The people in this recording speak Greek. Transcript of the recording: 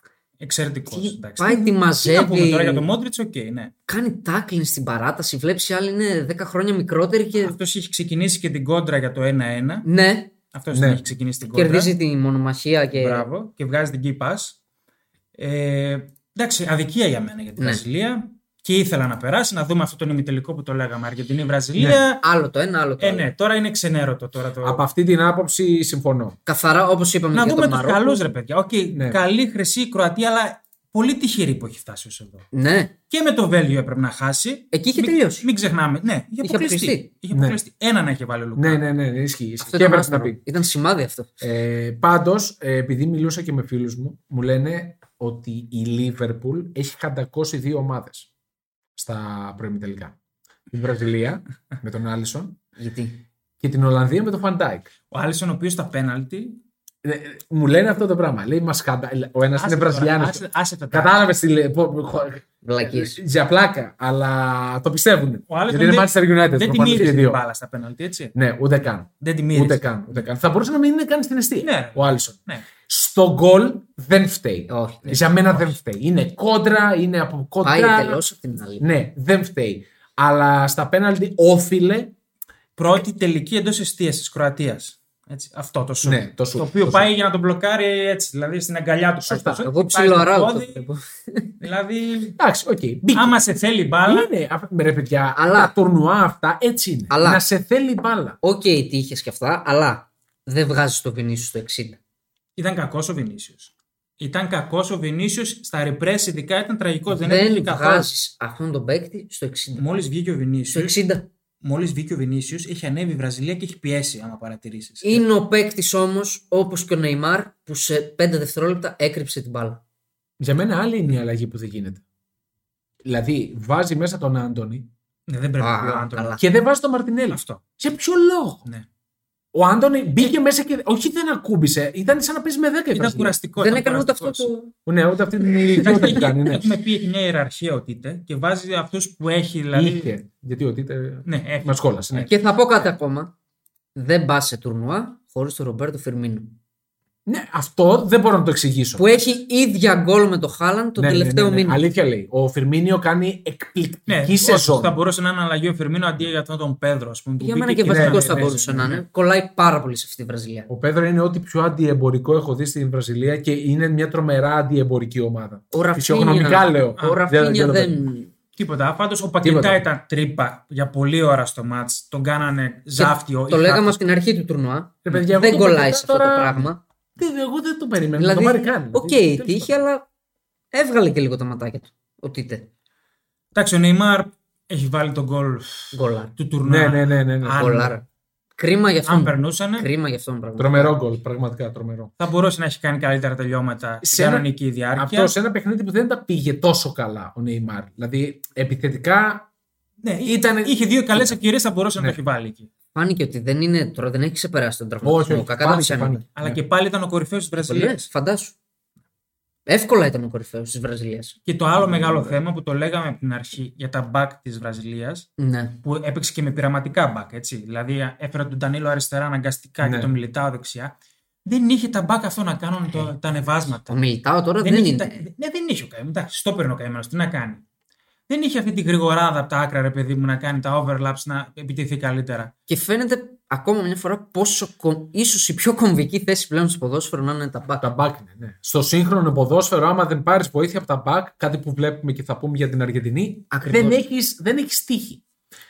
Εξαιρετικό. Τι- Πάει, τη Να πούμε τώρα για τον μαζεύει. Μόντριτ, οκ, ναι. Κάνει τάκλιν στην παράταση. Βλέπει άλλη είναι 10 χρόνια μικρότερη και. Αυτό έχει ξεκινήσει και την κόντρα για το 1-1. Ναι, Αυτό Ναι. δεν έχει ξεκινήσει την κόντρα. κερδίζει τη μονομαχία Ε, και. Μπράβο. Και βγάζει την key pass. Ε, εντάξει, αδικία για μένα για την Ναι. Βραζιλία. Και ήθελα να περάσει, να δούμε αυτό τον ημιτελικό που το λέγαμε. Αργεντινή-Βραζιλία. Ναι. Άλλο το ένα, άλλο το Ε, άλλο. ναι, τώρα είναι ξενέρωτο τώρα Ναι. το. Από αυτή την άποψη συμφωνώ. Καθαρά όπω είπαμε Να για δούμε τον του Μαρόκο. καλού, ρε παιδιά. Οκ, Ναι. Καλή χρυσή η Κροατία, αλλά πολύ τυχερή που έχει φτάσει ω εδώ. Ναι, Και με το Βέλγιο έπρεπε να χάσει. Ε, εκεί είχε Μην- τελειώσει. Μην ξεχνάμε. Ναι, είχε αποκλειστεί. αποκλειστεί. Είχε Ναι. αποκλειστεί. Έναν έχει βάλει ο Λουκά. Ναι, ναι, ναι, ναι ισχύει. ισχύει. Αυτό Και ήταν, έπρεπε να άσπρο. πει. ήταν σημάδι αυτό. Ε, Πάντω, επειδή μιλούσα και με φίλου μου, μου λένε ότι η Λίβερπουλ έχει κατακώσει δύο ομάδε στα προημιτελικά. Την Βραζιλία με τον Άλισον Γιατί. Ε, και την Ολλανδία με τον Φαντάικ. Ο Άλισον, ο οποίο στα πέναλτι. ε, Μου λένε αυτό το πράγμα. Λέει, μας χαντα... ε, Ο ένα Άσε είναι τα τώρα, Βραζιλιάνο. άσε- Άσε τα τώρα. Κατάλαβε τι λέει. πω- πω- χω- ε, Βλακή. Για πλάκα, αλλά το πιστεύουν. Ο Άλισον Γιατί είναι Manchester United. δεν τη προφανώς, και μύριζε οι την δύο. μπάλα στα πέναλτι, έτσι. Ναι, ούτε καν. Δεν τη Ούτε μύριζε. καν, ούτε καν. Θα μπορούσε να μην είναι καν στην αιστεία Ναι. ο Άλισον. Ναι. Στο γκολ δεν φταίει. Όχι, ναι. Για μένα δεν φταίει. Είναι κόντρα, είναι από Πάει κόντρα. εντελώ από την άλλη. Ναι, δεν φταίει. Αλλά στα πέναλτι όφιλε. Πρώτη τελική εντό αιστεία τη Κροατία. Αυτό το σου. Ναι, το σουτ, οποίο το πάει για να τον μπλοκάρει έτσι, δηλαδή στην αγκαλιά του. Σωστά. πάει το σουτ, Εγώ πάει στο ψιλοαράω το πόδι, βλέπω. Δηλαδή Εντάξει, οκ. μπήκε. Άμα σε θέλει η μπάλα. Είναι, α, ρε παιδιά, Αλλά- τα τουρνουά αυτά έτσι είναι. Αλλά- Να σε θέλει μπάλα. Οκ, τι είχε και αυτά, αλλά δεν βγάζει το Βινίσιο στο 60. Ήταν κακό ο Βινίσιο. Ήταν κακό ο Βινίσιο στα repress, ειδικά ήταν τραγικό. Δεν, δεν δεν καθόλου. Ε, βγάζει αυτόν τον παίκτη στο 60. Μόλι βγήκε ο Στο Βινίσιο, 60. μόλις βγήκε ο Βινίσιος, έχει ανέβει η Βραζιλία και έχει πιέσει, άμα παρατηρήσει. Είναι ο παίκτη όμω, όπω και ο Νεϊμάρ, που σε 5 δευτερόλεπτα έκρυψε την μπάλα. Για μένα άλλη είναι η αλλαγή που δεν γίνεται. Δηλαδή, βάζει μέσα τον Άντωνη Ναι, δεν πρέπει Α, να πει ο Άντωνη. καλά. και δεν βάζει τον Μαρτινέλη. Αυτό. Για ποιο λόγο. Ναι. Ο Άντωνη μπήκε μέσα και. Όχι, δεν ακούμπησε. Ήταν σαν να παίζει με 10 η Ήταν Βραζιλία. κουραστικό. δεν ήταν έκανε ούτε αυτό κουραστικός. το. Ναι, ούτε αυτή την ηλικία ούτε την κάνει. Έχει- Ναι. Έχουμε πει έχει μια ιεραρχία ο Τίτε και βάζει αυτού που έχει. Δηλαδή... Είχε. Γιατί ο Τίτε. Ναι, έχει. Μα κόλασε. Ναι. Και θα πω κάτι ακόμα. Δεν πα σε τουρνουά χωρί τον Ρομπέρτο Φιρμίνο. ναι, αυτό δεν μπορώ να το εξηγήσω. Που έχει ίδια γκολ με το Χάλαν το Ναι, ναι, ναι, τελευταίο ναι, ναι. μήνα. Αλήθεια λέει. Ο Φιρμίνιο κάνει Ναι, εκπληκτική όντως, σεζόν. θα μπορούσε να είναι αλλαγή ο Φερμίνο αντί για αυτόν τον Πέδρο. Ας πούμε, που Για μπήκε μένα και και ήταν βασικό ναι, θα ναι, μπορούσε ναι, να ναι. είναι. Κολλάει πάρα πολύ σε αυτή τη Βραζιλία. Ο Πέδρο είναι ό,τι πιο αντιεμπορικό έχω δει στην Βραζιλία και είναι μια τρομερά αντιεμπορική ομάδα. Ο Ραφίνια- Φυσιογνωμικά λέω. Ο Ραφίνια το δεν. Τίποτα. Πάντω ο Πακετά Τίποτα. ήταν τρύπα για πολλή ώρα στο μάτ. Τον κάνανε ζάφτιο. Το λέγαμε από την αρχή του τουρνουά. Ρε Ε, παιδιά, δεν εγώ το κολλάει μετά σε αυτό το τώρα- πράγμα. Δεν- Εγώ δεν το περίμενα. Δηλαδή, το πάρει καν. οκ, Δηλαδή, τέλος τύχη, πάντων. αλλά έβγαλε και λίγο τα ματάκια του. Ο Τίτε. Εντάξει, ο Νεϊμάρ έχει βάλει τον γκολ Γκολάρ. του Ναι, τουρνουά. ναι, ναι. ναι, ναι. Α, Γκολάρ. Κρίμα για Αν αυτόν. περνούσαν, Κρίμα για αυτόν πράγμα. Τρομερό γκολ, πραγματικά τρομερό. θα μπορούσε να έχει κάνει καλύτερα τελειώματα Σε στην ένα- κανονική διάρκεια. Αυτό σε ένα παιχνίδι που δεν τα πήγε τόσο καλά ο Νεϊμάρ. Δηλαδή, επιθετικά Ναι, ήταν. είχε δύο καλέ ευκαιρίε, θα μπορούσε να Ναι. το έχει βάλει εκεί. Φάνηκε ότι δεν είναι τώρα, δεν έχει ξεπεράσει τον Όχι, τραυματισμό. όχι, Κακά τα φάνηκε, ψέματα. φάνηκε. Αλλά Ναι. και πάλι ήταν ο κορυφαίο τη Βραζιλία. Πολλές, φαντάσου. Εύκολα ήταν ο κορυφαίο τη Βραζιλία. Και το άλλο μεγάλο θέμα που το λέγαμε από την αρχή για τα μπακ τη Βραζιλία, Ναι. που έπαιξε και με πειραματικά μπακ. Έτσι. Δηλαδή έφερε τον Ντανίλο αριστερά αναγκαστικά Ναι. και τον Μιλιτάο δεξιά. Δεν είχε τα μπακ αυτό να κάνουν το, τα ανεβάσματα. Ο Ναι. Μιλιτάο τώρα δεν, είχε είναι. τα- ναι, δεν είχε ο Καημένο. Εντάξει, το παίρνει ο Καημένο. Τι να κάνει. Δεν είχε αυτή τη γρηγοράδα από τα άκρα, ρε παιδί μου, να κάνει τα overlaps να επιτεθεί καλύτερα. Και φαίνεται ακόμα μια φορά πόσο κομ... ίσω η πιο κομβική θέση πλέον στο ποδόσφαιρο να είναι τα μπακ. Τα μπακ είναι, ναι. Στο σύγχρονο ποδόσφαιρο, άμα δεν πάρει βοήθεια από τα μπακ, κάτι που βλέπουμε και θα πούμε για την Αργεντινή, Ακριβώς. δεν έχει δεν έχεις τύχη.